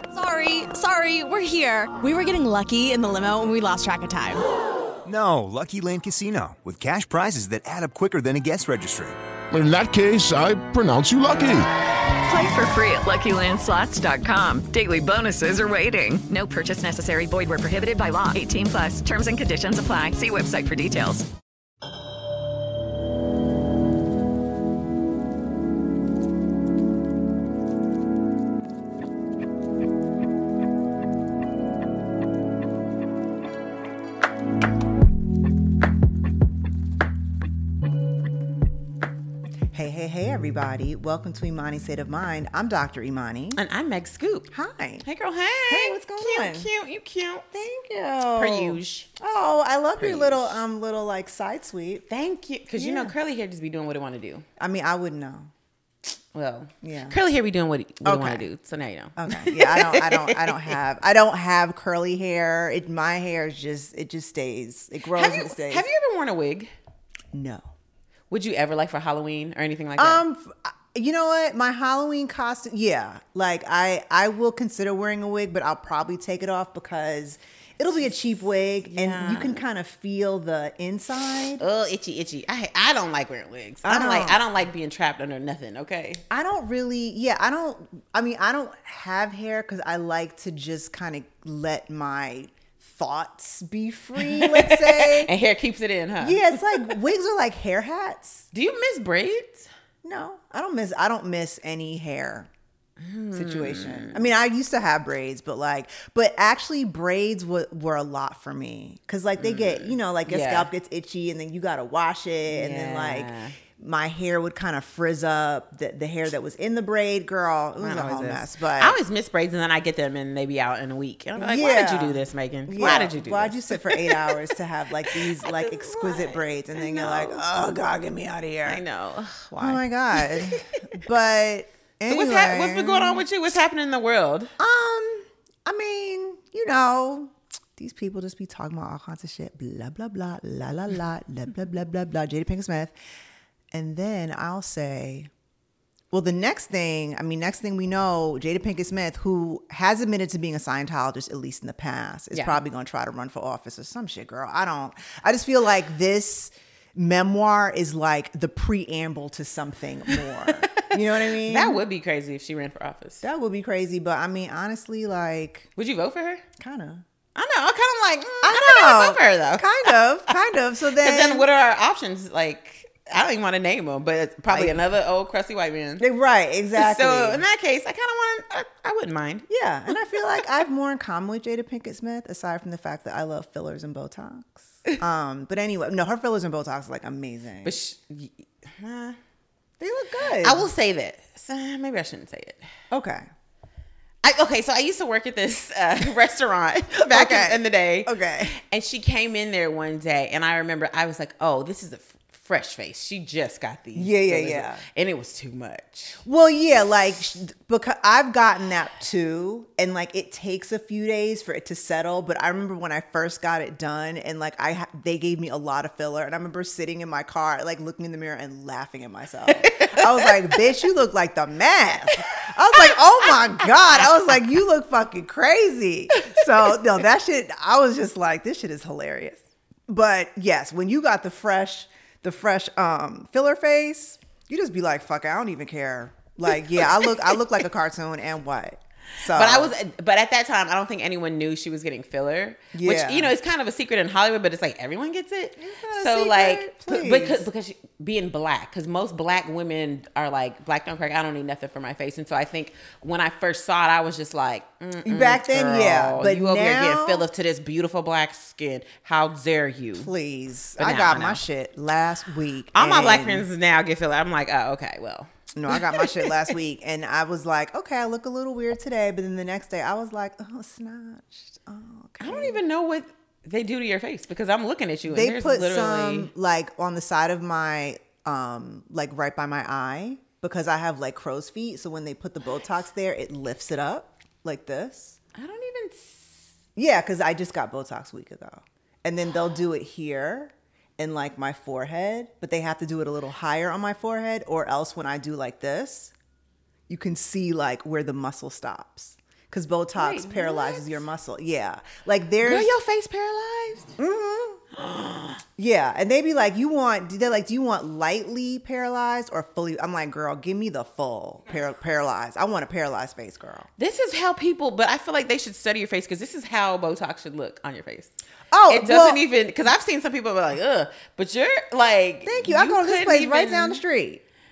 Sorry, sorry, we're here. We were getting lucky in the limo and we lost track of time. No, Lucky Land Casino, with cash prizes that add up quicker than a guest registry. In that case, I pronounce you lucky. Play for free at LuckyLandSlots.com. Daily bonuses are waiting. No purchase necessary. Void where prohibited by law. 18 plus. Terms and conditions apply. See website for details. Everybody. Welcome to Imani's State of Mind. I'm Dr. Imani. And I'm Meg Scoop. Hi. Hey, girl. Hey. Hey, what's going cute, on? Cute, you cute. Thank you. Per usual. Oh, I love your little um little like side sweep. Thank you. Because you know, curly hair just be doing what it want to do. I mean, I wouldn't know. Well, Yeah. Curly hair be doing what it, what it want to do. So now you know. Okay. Yeah, I don't I don't I don't have I don't have curly hair. It my hair is just it just stays. It grows Have and you, it stays. have you ever worn a wig? No. Would you ever like for Halloween or anything like that? Um, you know what? My Halloween costume, yeah. Like I, I will consider wearing a wig, but I'll probably take it off because it'll be a cheap wig, and you can kind of feel the inside. Oh, itchy, itchy. I I don't like wearing wigs. I I don't like. I don't like being trapped under nothing. Okay. I don't really, yeah. I don't. I mean, I don't have hair because I like to just kind of let my thoughts be free. Let's say. And hair keeps it in, huh? yeah, it's like wigs are like hair hats. Do you miss braids? No, I don't miss. I don't miss any hair Hmm. situation. I mean, I used to have braids, but like, but actually, braids were, were a lot for me because like they get, you know, like your. Yeah. scalp gets itchy, and then you gotta wash it, and then like Yeah. My hair would kind of frizz up. The, the hair that was in the braid, girl, it was a whole mess. But I always miss braids, and then I get them, and they be out in a week. And I'm like, why did you do this, Megan? Why did you do Why'd this? you sit for eight hours to have like these like exquisite why? braids, and then you're like, oh god, get me out of here. I know. Ugh, Oh my god. but So what's, hap- what's anyway. been going on with you? What's happening in the world? Um, I mean, you know, these people just be talking about all kinds of shit, blah blah blah, la la la, blah blah blah blah blah. Jada Pinkett Smith, and then I'll say, well, the next thing, I mean, next thing we know, Jada Pinkett Smith, who has admitted to being a Scientologist at least in the past, is Yeah. probably going to try to run for office or some shit, girl. I don't. I just feel like this memoir is like the preamble to something more. you know what I mean? That would be crazy if she ran for office. That would be crazy, but I mean, honestly, like, Would you vote for her? kind of. I know. I'm kind of like, mm, I I don't know. know. vote for her though. Kind of, kind of. So then, then what are our options? Like, I don't even want to name them, but probably Like- another old crusty white man. right, exactly. So in that case, I kind of want. I, I wouldn't mind. yeah, and I feel like I have more in common with Jada Pinkett Smith, aside from the fact that I love fillers and Botox. Um, but anyway, no, her fillers and Botox are like amazing. But sh- uh, they look good. I will say this. Uh, maybe I shouldn't say it. Okay. I, okay, so I used to work at this uh, restaurant back Okay. in, in the day. Okay. And she came in there one day, and I remember I was like, "Oh, this is a fresh face. She just got these." Yeah, yeah, fillers." yeah. And it was too much. Well, yeah, like because I've gotten that too, and like it takes a few days for it to settle. But I remember when I first got it done, and like I they gave me a lot of filler, and I remember sitting in my car, like looking in the mirror and laughing at myself. I was like, "Bitch, you look like the mask." I was like, "Oh my god!" I was like, "You look fucking crazy." So no, that shit. I was just like, "This shit is hilarious." But yes, when you got the fresh, the fresh um filler face, you just be like, "Fuck, I don't even care." Like, yeah, I look, I look like a cartoon, and what? So, But I was, but at that time, I don't think anyone knew she was getting filler. Yeah. Which you know, it's kind of a secret in Hollywood, but it's like everyone gets it. So like, because because she- being black, because most black women are like, black don't crack. I don't need nothing for my face. And so I think when I first saw it, I was just like, Back then, yeah, but you over here getting fillers to this beautiful black skin. How dare you? please, But I now got my shit last week. All my black friends now get filler. I'm like, oh, okay, well. No, I got my shit last week, and I was like, okay, I look a little weird today, but then the next day, I was like, oh, snatched. Oh, okay. I don't even know what they do to your face because I'm looking at you. And they there's put literally, some like on the side of my um like right by my eye because I have like crow's feet. So when they put the Botox there, it lifts it up like this. I don't even. Yeah, because I just got Botox a week ago, and then they'll do it here, in like my forehead, but they have to do it a little higher on my forehead, or else when I do like this, you can see like where the muscle stops. Because Botox Wait, paralyzes what? your muscle. Yeah. Like there's Girl, your face paralyzed. Mm-hmm. Yeah, and they be like, "You want?" They're like, "Do you want lightly paralyzed or fully?" I'm like, "Girl, give me the full par- paralyzed. I want a paralyzed face, girl." This is how people, but I feel like they should study your face because this is how Botox should look on your face. Oh, it doesn't well- even because I've seen some people be like, ugh, but you're like, Thank you. I go to this place right down the street.